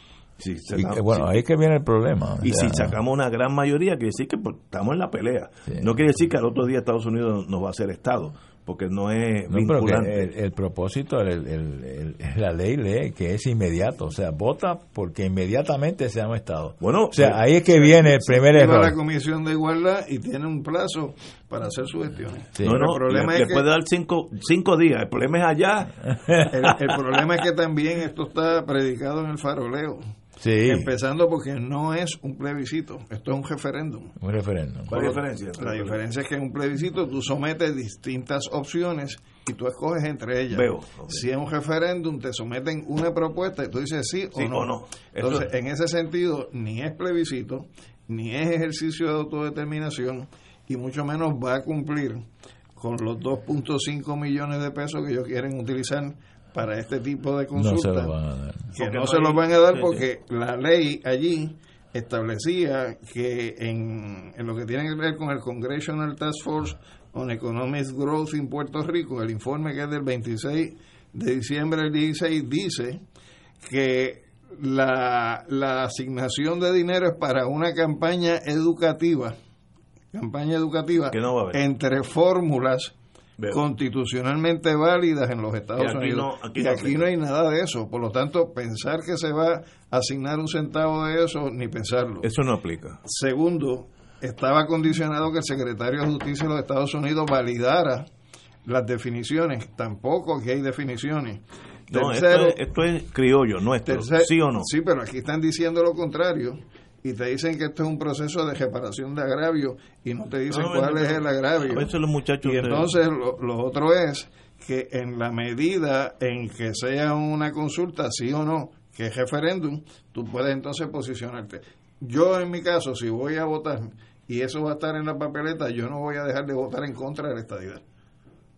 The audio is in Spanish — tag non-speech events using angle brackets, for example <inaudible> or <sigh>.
Si Y, sacamos- bueno, si- ahí es que viene el problema. y si sacamos una gran mayoría, quiere decir que pues, estamos en la pelea. No quiere decir que al otro día Estados Unidos nos va a hacer Estado, porque no es no, vinculante. el, el propósito, el, el- el- la ley lee que es inmediato, o sea, vota porque inmediatamente sea un Estado. Bueno, o sea, eh, ahí es que viene el primer a la error. Comisión de Igualdad y tiene un plazo para hacer su gestión. Sí. no, no, el problema le, es le que- puede dar cinco, cinco días. El problema es allá. <laughs> El, el problema es que también esto está predicado en el faroleo. Sí, Empezando porque no es un plebiscito, esto es un referéndum. un referéndum. ¿Cuál es la diferencia? La diferencia es que en un plebiscito tú sometes distintas opciones y tú escoges entre ellas. Veo. Si es un referéndum, te someten una propuesta y tú dices sí, Sí o no. o no. Eso Entonces, es. en ese sentido, ni es plebiscito, ni es ejercicio de autodeterminación y mucho menos va a cumplir con los 2.5 millones de pesos que ellos quieren utilizar para este tipo de No consulta se lo van a dar. que Porque no no se los van a dar porque la ley allí establecía que en, en lo que tiene que ver con el Congressional Task Force on Economic Growth en Puerto Rico, el informe que es del 26 de diciembre del 16 dice que la, la asignación de dinero es para una campaña educativa, campaña educativa Que no va a haber. entre fórmulas Veo. constitucionalmente válidas en los Estados Y Unidos. no- aquí y no aquí no hay nada de eso. Por lo tanto, pensar que se va a asignar un centavo de eso, ni pensarlo. Eso no aplica. Segundo, estaba condicionado que el secretario de Justicia de los Estados Unidos validara las definiciones. Tampoco aquí hay definiciones. No, Tercero, esto, es, esto es criollo nuestro. tercer- ¿Sí o no? Sí, pero aquí están diciendo lo contrario. Y te dicen que esto es un proceso de reparación de agravio y no te dicen No, cuál no, es el agravio. Los muchachos. Y entonces lo, lo otro es que en la medida en que sea una consulta, sí o no, que es referéndum, tú puedes entonces posicionarte. Yo en mi caso, si voy a votar y eso va a estar en la papeleta, yo no voy a dejar de votar en contra de la estadidad.